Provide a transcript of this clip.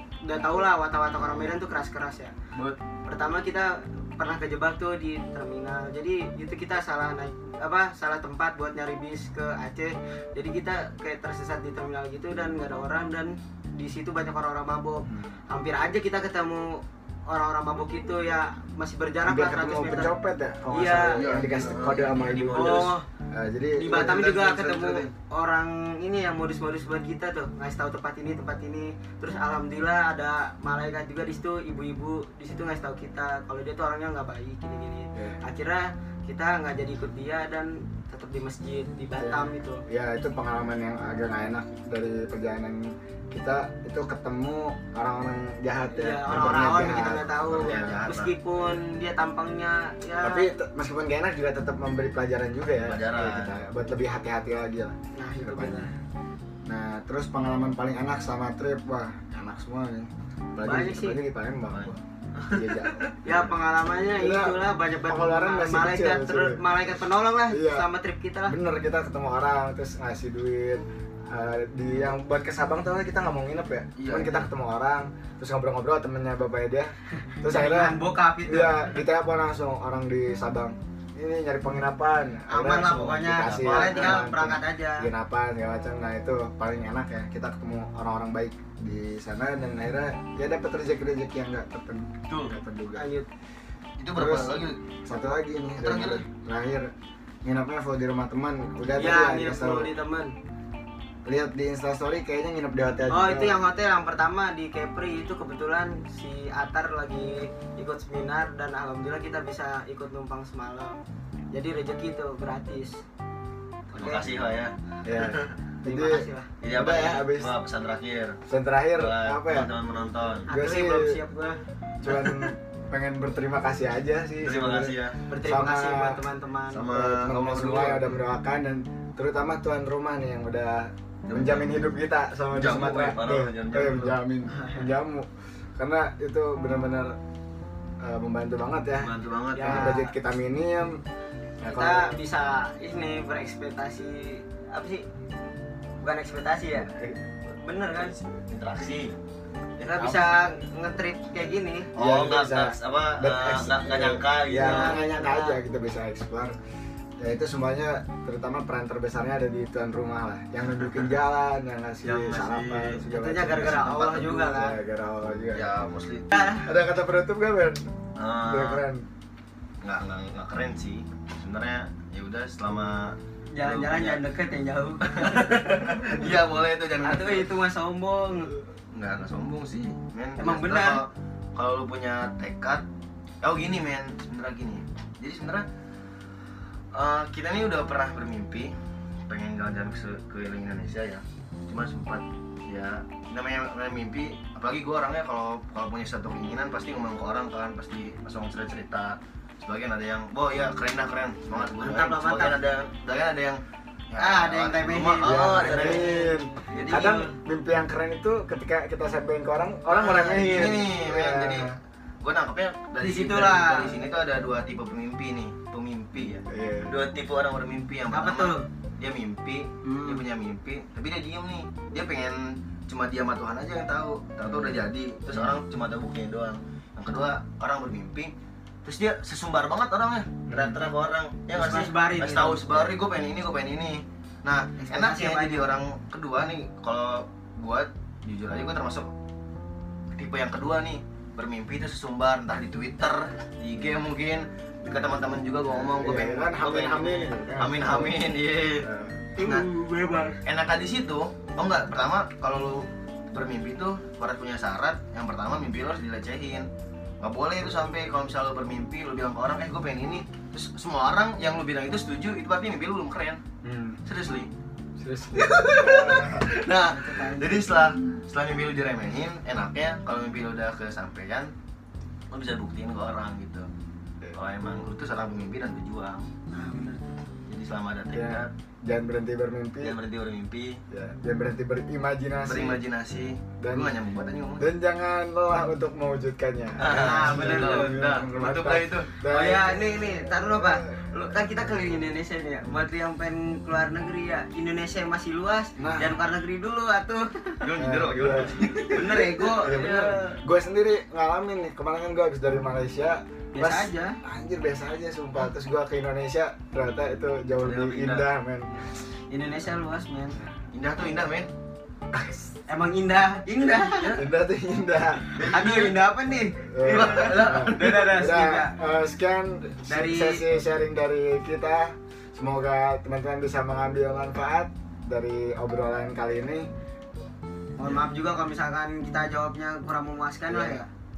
udah tau lah watak-watak orang Medan tuh keras-keras ya. But pertama kita pernah kejebak tuh di terminal. Jadi itu kita salah naik apa salah tempat buat nyari bis ke Aceh. Jadi kita kayak tersesat di terminal gitu dan nggak ada orang dan di situ banyak orang-orang mabuk Hmm. hampir aja kita ketemu orang-orang mabuk itu ya masih berjarak lah 100 ketemu meter. pencopet ya nggak Iya. yang dikasih kode sama ibu modus. oh Eh, jadi di Batam juga ketemu orang ini yang modus-modus buat kita tuh ngasih tahu tempat ini tempat ini. Terus alhamdulillah ada malaikat juga di situ ibu-ibu di situ ngasih tahu kita kalau dia tuh orangnya nggak baik gini-gini. Iya. akhirnya kita nggak jadi ikut dia dan tetap di masjid di Batam itu. Ya itu pengalaman yang agak gak enak dari perjalanan kita. Itu ketemu orang-orang jahat ya ya yang orang-orang yang kita nggak tahu. Berniat jahat lah. meskipun dia tampangnya ya. Tapi meskipun gak enak juga tetap memberi pelajaran juga ya. Pelajaran. buat kita buat lebih hati-hati lagi lah. Nah itu ke depannya. benar. Nah terus pengalaman paling enak sama trip wah enak semua nih. Banyak sih. apalagi di Palembang Iya, ya pengalamannya Kita itulah banyak banget pengeluaran masih malaikat kecil, terus malaikat penolong lah Iya. sama trip kita lah. Bener kita ketemu orang terus ngasih duit. Eh, di yang buat ke Sabang tuh kita nggak mau nginep ya. Iya, cuman kita iya. ketemu orang terus ngobrol-ngobrol temennya bapaknya dia. Terus akhirnya bokap itu. Iya, ditelepon langsung orang di Sabang. Ini nyari penginapan. Aman lah pokoknya dikasih pokoknya tinggal aman, berangkat aja Penginapan segala macam. Nah, itu paling enak ya. Kita ketemu orang-orang baik di sana dan akhirnya ya dapat rezeki-rezeki yang nggak terduga. lanjut itu berapa Terus- lagi Satu lagi nih Terakhir. terakhir. Nginapnya full di rumah teman. Udah tadi ya ya, nginep Insta- dulu di temen lihat di Instastory kayaknya nginep di hotel oh juga. itu yang hotel yang pertama di Kepri itu kebetulan si Atar lagi ikut seminar dan alhamdulillah kita bisa ikut numpang semalam. Jadi rezeki itu gratis. Terima kasih lah ya. Ya. terima Jadi kasih lah jadi apa ya, abis- Wah, pesan terakhir. pesan terakhir buat apa ya? teman-teman menonton. Akhirnya sih- belum siap gua. Cuman pengen berterima kasih aja sih. terima kasih ya. Berterima Sama- kasih buat teman-teman. Sama teman-teman semua yang udah mendoakan dan terutama tuan rumah nih yang udah menjamin hidup kita sama di Sumatera. eh, iya, jamu. menjamin, menjamu. Karena itu benar-benar eh, membantu banget ya. bantu banget Ya. Karena budget kita minim. Ya, kita kalau- bisa ini berekspektasi apa sih bukan ekspektasi ya bener kan interaksi kita bisa ngetrip kayak gini Iya, oh kita nggak bisa nggak- apa eh, nggak nyangka gitu Ya, Iya. nggak nyangka aja kita bisa explore. Ya itu semuanya terutama peran terbesarnya ada di tuan rumah lah yang nunjukin jalan, yang ngasih Yang sarapan Tentunya macam. gara-gara Allah juga kan Ya, gara Allah juga. ya mostly Ada kata penutup gak Ben? Udah keren. nggak nggak nggak keren sih sebenarnya ya udah selama jalan-jalan jangan deket yang jauh iya boleh tuh jangan atau itu mah sombong nggak nggak sombong sih men Emang benar. kalau- kalau lu punya tekad oh gini men sebenarnya gini jadi sebenarnya eh, kita ini udah pernah bermimpi pengen jalan-jalan ke keliling Indonesia ya cuma sempat ya namanya, namanya mimpi apalagi gue orangnya kalau kalau punya satu keinginan pasti ngomong ke orang kan pasti langsung cerita cerita sebagian ada yang oh ya keren dah keren semangat gue Mantap lah, sebagian mantap. ada sebagian ada yang ya, Ah, ada yang remehin. Ya, oh, ada yang remehin. jadi Kadang mimpi yang keren itu ketika kita sampaikan ke orang, orang Ah, meremehin. Ini nih, men. Ya. jadi gue nangkepnya dari. Dari, dari sini tuh ada dua tipe pemimpi nih, pemimpi ya. Iya. Dua tipe orang bermimpi yang apa pertama tuh dia mimpi, Hmm. dia punya mimpi, tapi dia diem nih. Dia pengen cuma dia sama Tuhan aja yang tahu. Tahu udah jadi. Terus Hmm. orang cuma tahu buktinya doang. Yang kedua orang bermimpi, terus dia sesumbar banget orangnya. Teriak-teriak ke orang. Ya nggak Terus sih? Kasih gitu. tahu sebari gue pengen ini, gue pengen ini. Nah, enaknya apa jadi aja? orang kedua nih kalau gua jujur aja gua termasuk tipe yang kedua nih bermimpi itu sesumbar entah di Twitter, di IG mungkin ke teman-teman juga gua ngomong gua Iya, pengen kan, ini. gitu kan. Amin amin, iya. Nah, bebas enaknya di situ, oh enggak, pertama kalau lu bermimpi itu harus punya syarat. Yang pertama mimpi lu harus dilecehin. Gak boleh itu sampai kalau misalnya lu bermimpi lu bilang ke orang eh gue pengen ini terus semua orang yang lu bilang itu setuju itu berarti mimpi lu belum keren Hmm. seriously nah jadi setelah setelah mimpi lu diremehin enaknya kalau mimpi lu udah kesampaian lu bisa buktiin ke orang gitu. Kalau emang lu tuh seorang pemimpi dan pejuang nah selama ada ya, tekad jangan berhenti bermimpi. Jangan berhenti bermimpi. Ya, jangan berhenti berimajinasi. Berimajinasi. Dan- gue gak nyambung ngomong dan jangan lelah untuk mewujudkannya. Ah, udah tutup lah itu. Dan- Oh ya, ini ini, taruh dulu pak. Lu kan kita keliling Indonesia nih ya. Buat lu yang pengen keluar negeri ya, Indonesia yang masih luas. Nah. Jangan keluar negeri dulu atuh. Gue Iya. Bener. Ego. Ya, bener. Gue sendiri ngalamin nih. Kemarin kan gue habis dari Malaysia Biasa pas- aja. anjir biasa aja sumpah terus gue ke Indonesia ternyata itu jauh lebih indah. indah men Indonesia luas men. indah tuh indah men Emang indah, indah. indah tuh indah Aduh indah apa nih? Eh, Udah, udah, udah, eh, sekian Dari- sesi sharing dari kita semoga teman-teman bisa mengambil manfaat dari obrolan kali ini Mohon maaf juga kalau misalkan kita jawabnya kurang memuaskan lah ya.